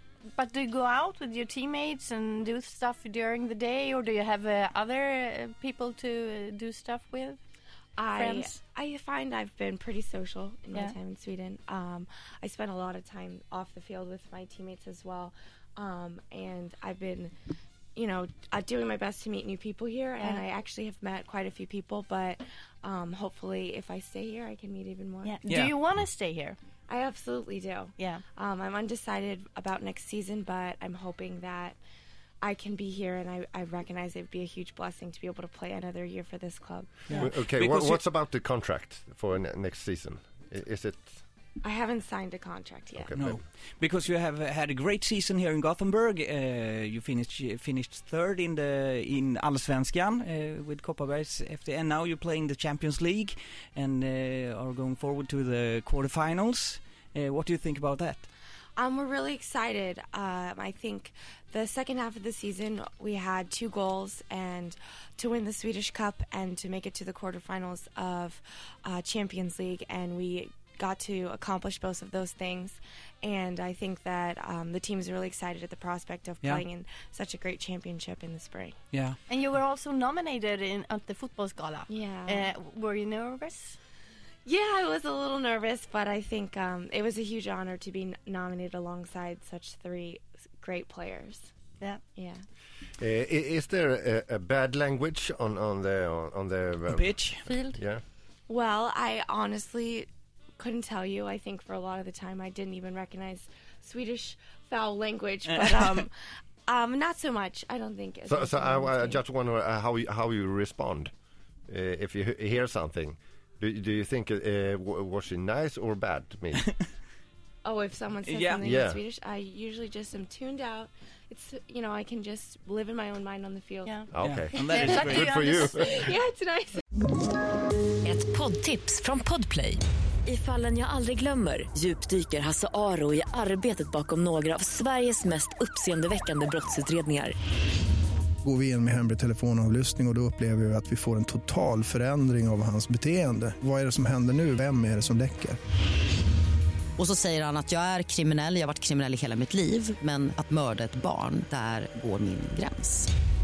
But do you go out with your teammates and do stuff during the day, or do you have uh, other uh, people to uh, do stuff with? I, Friends? I find I've been pretty social in my Yeah. time in Sweden. Um, I spent a lot of time off the field with my teammates as well. Um, and I've been, you know, uh, doing my best to meet new people here. And Yeah. I actually have met quite a few people, but um, hopefully if I stay here, I can meet even more. Yeah. Do you want to stay here? I absolutely do. Yeah. Um, I'm undecided about next season, but I'm hoping that I can be here. And I, I recognize it would be a huge blessing to be able to play another year for this club. Okay, wha- Because you- what's about the contract for ne- next season? I- Is it I haven't signed a contract yet. okay? No, because you have uh, had a great season here in Gothenburg. Uh, you finished finished third in the in Allsvenskan uh, with Kopparbergs FD, and now you're playing the Champions League and uh, are going forward to the quarterfinals. Uh, what do you think about that? Um, we're really excited. Um, I think the second half of the season we had two goals and to win the Swedish Cup and to make it to the quarterfinals of uh, Champions League, and we got to accomplish both of those things. And I think that um, the team's really excited at the prospect of Yeah. playing in such a great championship in the spring. Yeah. And you were also nominated in at the football gala. Yeah. Uh, were you nervous? Yeah, I was a little nervous, but I think um, it was a huge honor to be n- nominated alongside such three s- great players. Yeah. Yeah. Uh, i- is there a, a bad language on, on the on, on the uh, Pitch. Field. Yeah. Well, I honestly couldn't tell you. I think for a lot of the time I didn't even recognize Swedish foul language, but um, um, not so much. I don't think. So, so I, I Yeah. just wonder uh, how you, how you respond uh, if you he- hear something. Do, do you think uh, w- was she nice or bad to me? Oh, if someone says Yeah. something Yeah. in Swedish, I usually just am tuned out. It's you know I can just live in my own mind on the field. Yeah. Okay. Yeah. And that is But great. Um, do Good for you. understand- yeah, it's nice. Ett poddtips från Podplay. I fallen jag aldrig glömmer djupdyker Hasse Aro i arbetet bakom några av Sveriges mest uppseendeväckande brottsutredningar. Går vi in med hemlig telefonavlyssning och, och då upplever vi att vi får en total förändring av hans beteende. Vad är det som händer nu? Vem är det som läcker? Och så säger han att jag är kriminell, jag har varit kriminell i hela mitt liv men att mörda ett barn, där går min gräns.